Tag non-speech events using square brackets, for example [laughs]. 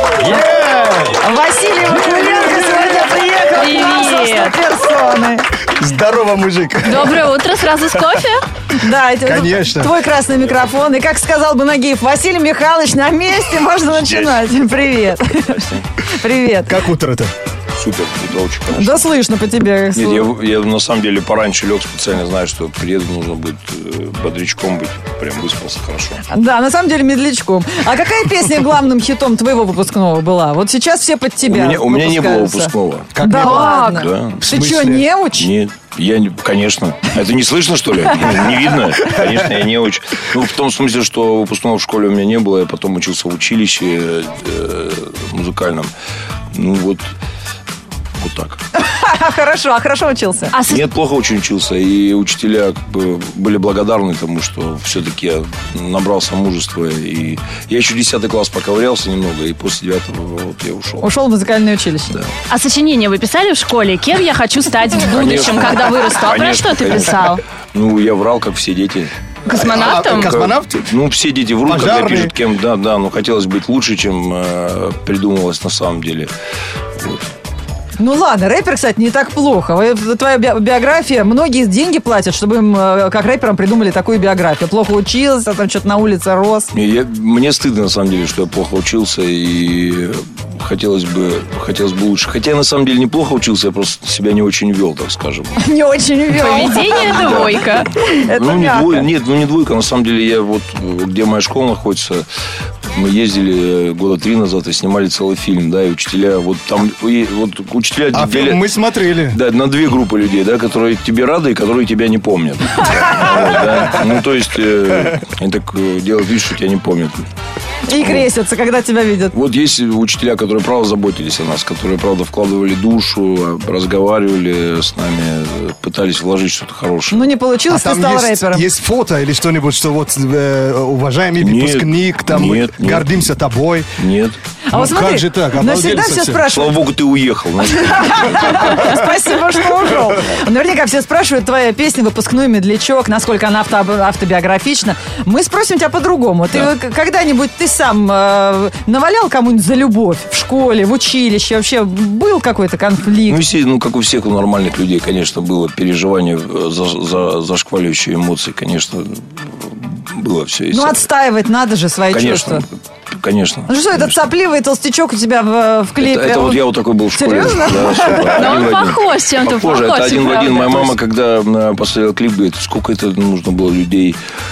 Василий Вакуленко сегодня приехал к нам Привет. собственной персоной. Здорово, мужик. Доброе утро, сразу с кофе. Да, это Конечно. твой красный микрофон. И как сказал бы Нагиев, Василий Михайлович на месте, можно начинать. [laughs] Привет. Привет. Как утро-то? Супер, это очень хорошо. Да слышно по тебе. Нет, я, я на самом деле пораньше лег специально, знаю, что приеду, нужно будет э, бодрячком быть. Прям выспался хорошо. Да, на самом деле медлячком. А какая песня главным хитом твоего выпускного была? Вот сейчас все под тебя. у меня, у меня не было выпускаются. выпускного. Как да не было? ладно. Да. В Ты что, смысле? неуч? Нет, я, не- конечно. Это не слышно, что ли? Ну, Не видно? Конечно, я не очень. Ну, в том смысле, что выпускного в школе у меня не было. Я потом учился в училище э, музыкальном. Ну, вот, вот так. А, хорошо, а хорошо учился. А с- Нет, плохо очень учился, и учителя как бы, были благодарны тому, что все-таки я набрался мужества. И я еще 10 класс поковырялся немного, и после 9 вот я ушел. Ушел в музыкальное училище. а сочинение вы писали в школе? Кем я хочу стать в будущем, Конечно. когда вырасту? А про Конечно, что ты конечно. писал? Ну, я врал, как все дети. Космонавтом? А, Космонавты? Ну, все дети врут, когда Пожарные. пишут кем. Да, да, но хотелось быть лучше, чем э, придумывалось на самом деле. Вот. Ну ладно, рэпер, кстати, не так плохо. Вы- Твоя би- биография, многие деньги платят, чтобы им, э, как рэперам, придумали такую биографию. Плохо учился, там что-то на улице рос. [laughs] Не, я- мне стыдно, на самом деле, что я плохо учился, и хотелось бы, хотелось бы лучше. Хотя я, на самом деле, неплохо учился, я просто себя не очень вел, так скажем. Не очень вел. Поведение двойка. Это ну, не мягко. двойка, нет, ну не двойка. На самом деле, я вот, э, где моя школа находится, мы ездили э, года три назад и снимали целый фильм, да, и учителя, вот там, и вот учителя А делят- фильм мы смотрели. да, на две группы людей, да, которые тебе рады и которые тебя [laughs] не помнят. Вот, да. Ну, то есть, э, они так э, делают вид, что тебя не помнят. И крестятся, когда тебя видят. Вот есть учителя, которые, правда, заботились о нас, которые, правда, вкладывали душу, а, разговаривали с нами, э, пытались вложить что-то хорошее. Ну, не получилось, ты стал А есть, рэпером. есть фото или что-нибудь, что вот э, уважаемый Нет, выпускник, там мы нет, нет. гордимся тобой. Нет. А вот Ну, смотри, как же так? но Обалдели всегда все совсем. Слава спрашивают. богу, ты уехал. Ну, знаешь. Спасибо, что ушел. Наверняка все спрашивают, твоя песня «Выпускной медлячок», насколько она авто- автобиографична. Мы спросим тебя по-другому. Ты Да. вот когда-нибудь, ты сам э, навалял кому-нибудь за любовь в школе, в училище? Вообще был какой-то Ну, конфликт? естественно, ну, как у всех у нормальных людей, конечно, было переживание э, за, за- зашкваливающие эмоции, конечно, было все. Ну, отстаивать надо же свои конечно, чувства. конечно. Ну что, этот сопливый толстячок у тебя в, в клипе? Это, это вот я вот такой был в школе. Серьезно? [laughs] Да, супер. Но Один он в один. похож чем-то, Похоже, похож, это один в правда. один. Моя мама, когда э, посмотрела клип, говорит, сколько это нужно было людей,